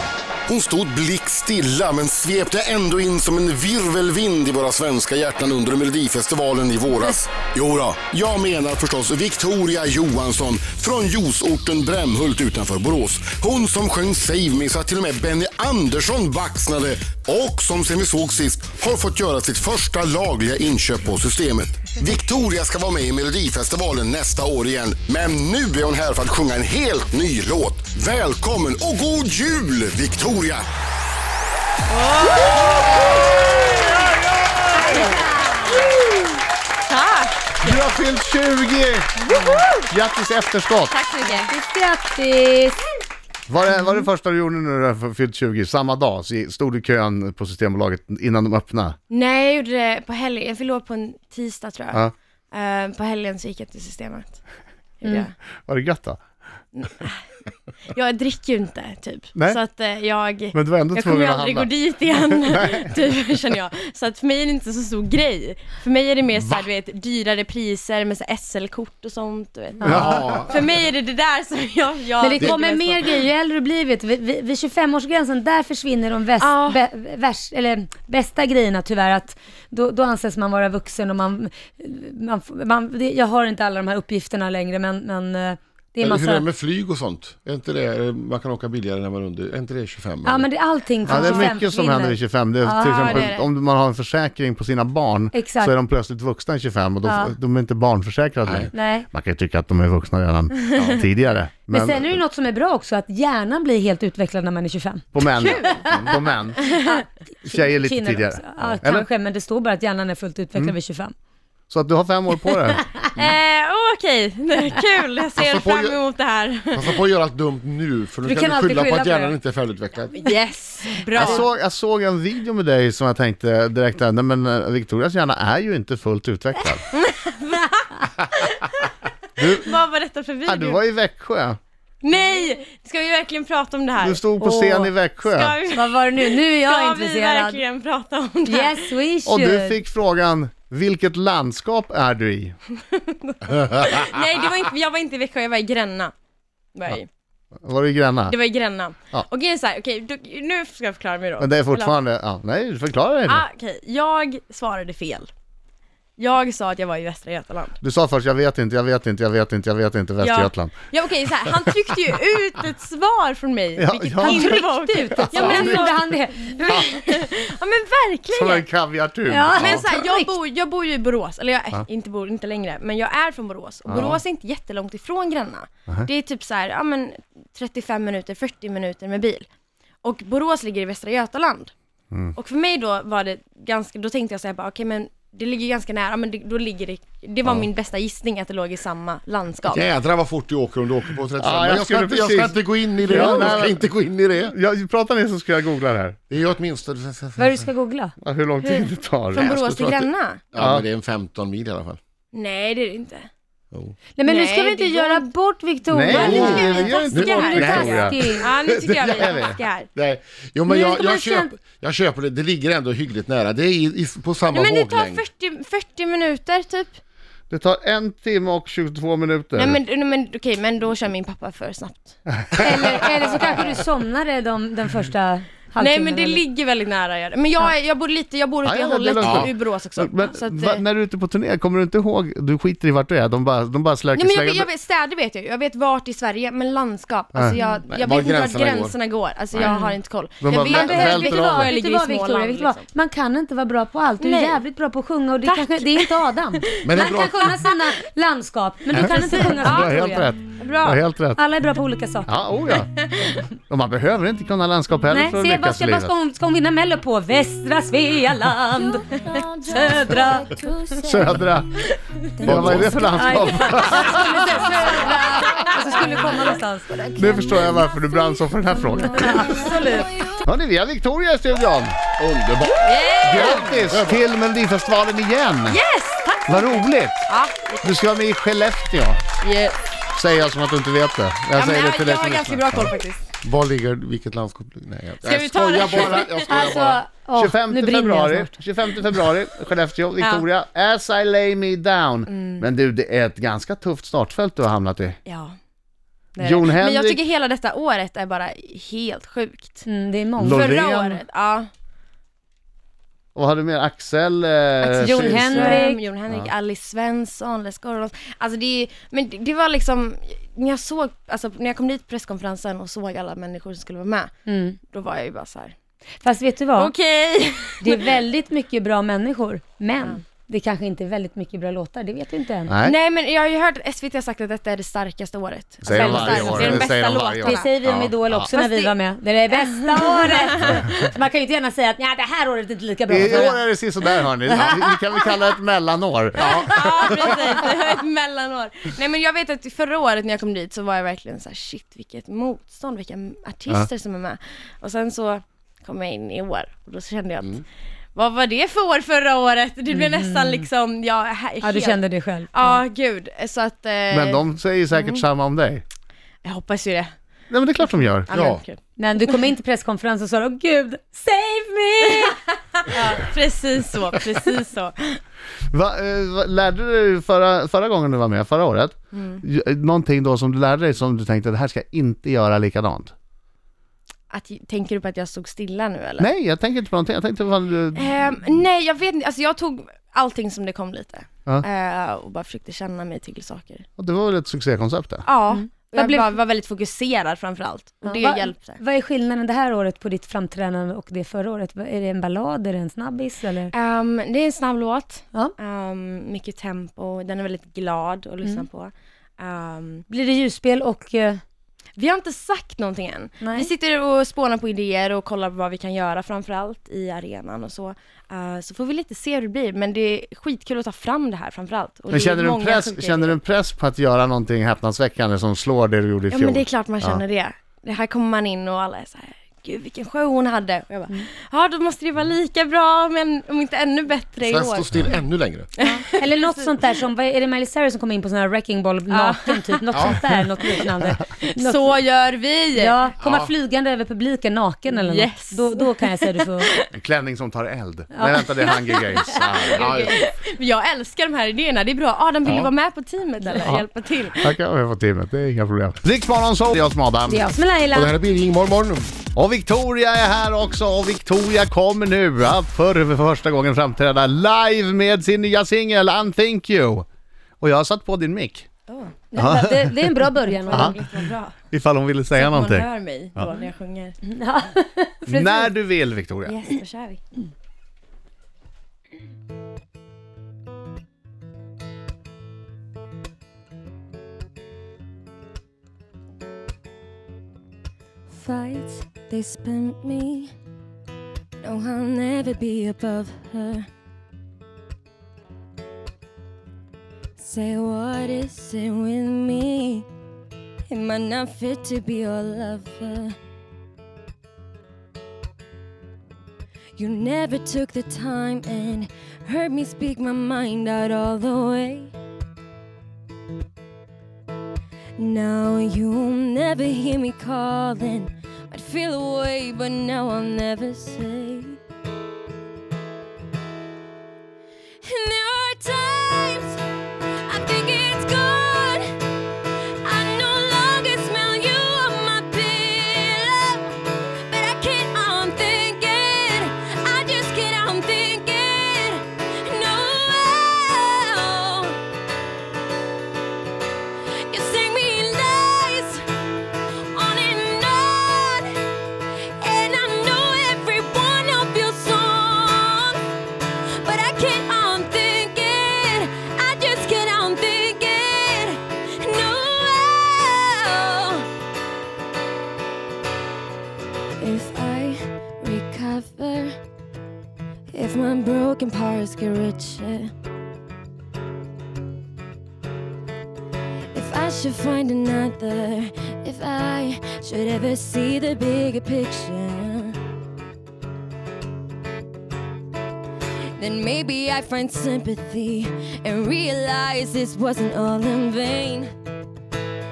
Hon stod blickstilla men svepte ändå in som en virvelvind i våra svenska hjärtan under Melodifestivalen i våras. Jo då, jag menar förstås Victoria Johansson från juiceorten Brämhult utanför Borås. Hon som sjöng Save Me så att till och med Benny Andersson baxnade och som sen vi såg sist har fått göra sitt första lagliga inköp på Systemet. Victoria ska vara med i Melodifestivalen nästa år igen, men nu är hon här för att sjunga en helt ny låt. Välkommen och god jul Victoria! Tack! Du har fyllt 20! Grattis efterskott! Tack så mycket. Grattis! Var det, var det första du gjorde när du hade fyllt 20? Samma dag så stod du i kön på Systembolaget innan de öppnade. Mm. Nej, jag gjorde det på helgen. Jag förlorade på en tisdag tror jag. Ja. Mm. Eh, på helgen så gick jag till systemet. Gjorde Var det gött då? Jag. jag dricker ju inte typ. Nej. Så att eh, jag, Men du var ändå jag kommer ju tvungen att aldrig handla. gå dit igen. typ, känner jag. Så att för mig är det inte så stor grej. För mig är det mer såhär, du vet, dyrare priser med så här SL-kort och sånt. Du vet. Ja. För mig är det det där som jag... jag Men det kommer mest mer på. grejer ju äldre du blir vet du. Vid, vid vid 25-årsgränsen, där försvinner de väst, Ja. bä, värs, eller, bästa grejerna tyvärr. Att då, då anses man vara vuxen och man... man, man det, jag har inte alla de här uppgifterna längre men, men eh, det är Eller hur är det massa... med flyg och sånt? Är inte det, eh, man kan åka billigare när man är under, är inte det 25? Ja eller? men det, allting Ja, från det 25 är mycket som händer vid försvinner. 25. Det är, till Ja, exempel det är det. om man har en försäkring på sina barn Exakt. så är de plötsligt vuxna i 25 och då, Ja. de är inte barnförsäkrade längre. Nej. Man kan ju tycka att de är vuxna redan tidigare. Men, sen är det ju något som är bra också, att hjärnan blir helt utvecklad när man är 25. På män. På män. Tjejer lite Kvinnor tidigare. också. Ja, Eller? Mm. kanske, men det står bara att hjärnan är fullt utvecklad vid 25. Så att du har fem år på dig. Eh, åh, Okej, kul. Alltså, Jag ser på fram ju- emot det här. Passa på att göra allt dumt nu för nu Du kan, kan du alltid skylla på skylla att på hjärnan det. inte är färdigutveckad. Yes, bra. Jag såg, jag såg en video med dig som jag tänkte direkt, nej men eh, Victorias hjärna är ju inte fullt utvecklad. Vad var detta för Ja, video? du var i Växjö. Nej! Ska vi verkligen prata om det här? Du stod på scen i Ska Växjö. vi, Vad var det nu? Nu är jag ska vi intresserad. verkligen prata om det här? Yes, we should. Och du fick frågan, vilket landskap är du i? Nej, det var inte, jag var inte i Växjö, jag var i Gränna. Var jag i. Var du i Gränna? Det var i Gränna. Ja. Och grejen är såhär, okej, då- nu ska jag förklara mig då. Men det är fortfarande, ja, nej förklara dig Eller- nu. Ah, okej, jag svarade fel. Jag sa att jag var i Västra Götaland. Du sa först, jag vet inte, jag vet inte, jag vet inte, jag vet inte, Västergötland. Ja okej, så här, han tryckte ju ut ett svar från mig. Ja, vilket ja. Han inte var Tryckte okej. ut ett Ja men, svar. Gjorde alltså, han det? ja men Som en verkligen. kaviartub. Ja. Men så här, jag, Tryckt. bor, jag bor ju i Borås, eller jag är inte, bor, inte längre, men jag är från Borås. Och Borås är inte jättelångt ifrån Gränna. Det är typ så här, ja men 35 minuter, 40 minuter med bil. Och Borås ligger i Västra Götaland. Mm. Och för mig då var det ganska, då tänkte jag så här bara, okej men det ligger ju ganska nära, men det, då ligger det, det var min bästa gissning att det låg i samma landskap. Jädrar vad fort du åker om du åker på 35. Ja, jag Men jag, ska skulle inte, jag ska precis- inte gå in i det. Ja, nej, jag ska men- inte gå in i det. Jag, pratar ni så ska jag googla det här. Det är ju åtminstone... Vad du ska googla? Ja, Hur lång tid det tar. Från jag Borås till skulle tro att det- Gränna? Ja, men det är en 15 mil i alla fall. Nej det är det inte. Nej men nu ska Nej, vi inte det går göra bort Victoria. Nej, nu det tycker jag vi gör är inte taskiga här. Victoria. Nu är vi taskiga. Ja nu tycker jag vi är är vi. taskiga. Nej, jo men Nu jag, kommer jag, känd- köper, jag köper det. Det ligger ändå hyggligt nära. Det är i, i, på samma Nej men det tar våglängd. 40, 40 minuter typ. Det tar en timme och 22 minuter. Nej men, nej, men okej, men då kör min pappa för snabbt. Eller, eller så kanske du somnade de, den första halvtimmen. Nej men det eller- ligger väldigt nära gör det. Men jag, är- jag bor lite, jag bor åt Ja, det ja, det hållet, låter- ur Borås också. Men, så att, va, eh, när du är ute på turné, kommer du inte ihåg, du skiter i vart du är, de bara, de bara slöker, Nej men jag, vet- slänger- jag vet, städer vet jag ju. jag vet vart i Sverige, men landskap, alltså jag, jag var vet inte vart gränserna går. gränserna går, alltså jag har inte koll. De bara jag vä- vet, välter jag Vet vet du av var vad, vet jag ligger du i vad Victoria, Småland vet du vad? liksom. Man kan inte vara bra på allt. Du är Nej. jävligt bra på att sjunga och det, Tack. kanske, det är inte Adam. Men det är Han bra- kan sjunga sina landskap, men du kan inte sjunga Du har som helt Victoria. rätt. Du har Bra. helt rätt. Alla är bra på olika saker. Ja, oh ja. Och man behöver inte kunna landskap heller Nej, för att se, vad lyckas i ska, vad livet. ska, hon, ska hon vinna Mello på? Västra Svealand, södra... Södra. Ja, vad är det för landskap? Men sen södra... Alltså skulle komma någonstans. Nu förstår jag varför du brann så för den här frågan. Absolut. Hörni, vi har Victoria i studion. Underbart! Grattis till Melodifestivalen igen. Yes! Tack! Vad roligt. Ja, Du ska vara med i Skellefteå. yes. Säger jag som att du inte vet det. Jag Ja, men, säger det jag, till dig jag har som ganska lyssnar. bra koll faktiskt. Var ligger, vilket landskap? Nej, jag, Ska vi jag ta det? skojar bara. Jag skojar bara. Alltså, åh, 25 nu brinner februari, jag snart. 25 februari, Skellefteå, Victoria, As Mm. I lay me down. Men du, det är ett ganska tufft startfält du har hamnat i. Ja. det är det. Jon Men jag Henrik- tycker hela detta året är bara helt sjukt. Mm, det är många. Lo- Loreen. Förra året, ja. Och hade du mer Axel? Eh, Axel Jon Kihlström. Henrik. Henrik, Jon Henrik, Alice Svensson, Les Gordos. Alltså det är, men det- det var liksom, när jag såg, alltså när jag kom dit på presskonferensen och såg alla människor som skulle vara med, Mm. då var jag ju bara så här. Fast vet du vad? okej. Det är väldigt mycket bra människor, men det kanske inte är väldigt mycket bra låtar, det vet vi inte än. Nej. Nej men jag har ju hört att SVT har sagt att detta är det starkaste året. Säger de Alltså, varje starkaste. år. Det är Det den säger bästa de varje år. Det låten. säger vi om Ja, Idol ja. också när Fast vi det- var med. Det är det bästa året! Så man kan ju inte gärna säga att nej, det här året är inte lika bra. I som i år förra." är det sisådär hörni. Vi kan väl kalla det ett mellanår. Ja. Ja precis, det var ett mellanår. Nej men jag vet att förra året när jag kom dit så var jag verkligen så här: shit vilket motstånd, vilka artister som är med. Och sen så kom jag in i år och då kände jag att, Mm. vad var det för år förra året? Det blev nästan liksom, ja, he- Mm. Ja, du helt- kände det själv. Ja, gud. Så att, eh, Men de säger säkert Mm. samma om dig. jag hoppas ju det. Nej men det är klart de gör. Ja, Ja. men kul. Men du kom in till presskonferensen och sa åh gud, save me! Precis så, precis så. Va, eh, va, lärde du dig förra, förra gången du var med, förra året, Mm. ju- eh, någonting då som du lärde dig som du tänkte det här ska jag inte göra likadant? Att, tänker du på att jag stod stilla nu eller? Nej, jag tänker inte på någonting. Jag tänkte på... du- Ehm, nej, jag vet inte. Alltså jag tog allting som det kom lite. Ja. Eh, och bara försökte känna mig till saker. och Det var väl ett succékoncept det? Ja. Och Vad Mm. jag blev- var, var väldigt fokuserad framförallt. Och det Vad- hjälpte. Vad är skillnaden det här året på ditt framträdande och det förra året? Vad- Är det en ballad, är det en snabbis eller? Ehm, det är en snabb låt. Ja. Ehm, mycket tempo. Den är väldigt glad att lyssna på. Ehm, Blir det ljusspel och... eh, vi har inte sagt någonting än. Nej. Vi sitter och spånar på idéer och kollar vad vi kan göra framförallt i arenan och så. Eh, så får vi lite se hur det blir. Men det är skitkul att ta fram det här framförallt. Och det Men är känner du, en många press, sjuka känner du idéer. en press på att göra någonting häpnadsväckande som slår det du gjorde i Ja fjol? men det är klart man känner det. Det här kommer man in och alla är så här, gud vilken show hon hade. Och jag bara, Mm. ja då måste det vara Mm. lika bra men om inte ännu bättre i Sen år. står still ännu längre. Eller något sånt där som, vad är är det Miley Cyrus som kom in på sån här wrecking ball naken typ? Något sånt där, något liknande. Något, Så gör vi! Ja, komma flygande över publiken naken eller Yes. något. Då, då kan jag säga du får... En klänning som tar eld. Nej vänta, det är Hunger Games. Ja, ja, ja. Jag älskar de här idéerna, det är bra. Adam, vill du vara med på teamet eller hjälpa till? Tack kan jag få teamet, det är inga problem. Riksmorgon så det är jag som är Adam. Det är jag som är Laila. Och det här blir Ingmar morgon. Och Victoria är här också och Victoria kommer nu att för första gången framträda live med sin nya singel Unthink You. Och jag har satt på din mick, Ja, Det, det är en bra början. Ja. Vad bra. ifall hon ville säga Man någonting. hör mig då när jag sjunger. Ja. När du vill Victoria. Yes, då kör vi. Fights they spent me. No, I'll never be above her. Say, what is it with me? Am I not fit to be your lover? You never took the time and heard me speak my mind out all the way. Now you'll never hear me calling. I'd feel away, but now I'll never say. And there are times I think it's gone. I no longer smell you on my pillow. But I keep on thinking, I just keep on thinking, no. You sing me lies on and on, and I know every one of your songs. But I keep on thinking, I just keep on thinking, no. If I recover, if my broken parts get richer, if I should find another, if I should ever see the bigger picture, then maybe I find sympathy and realize this wasn't all in vain.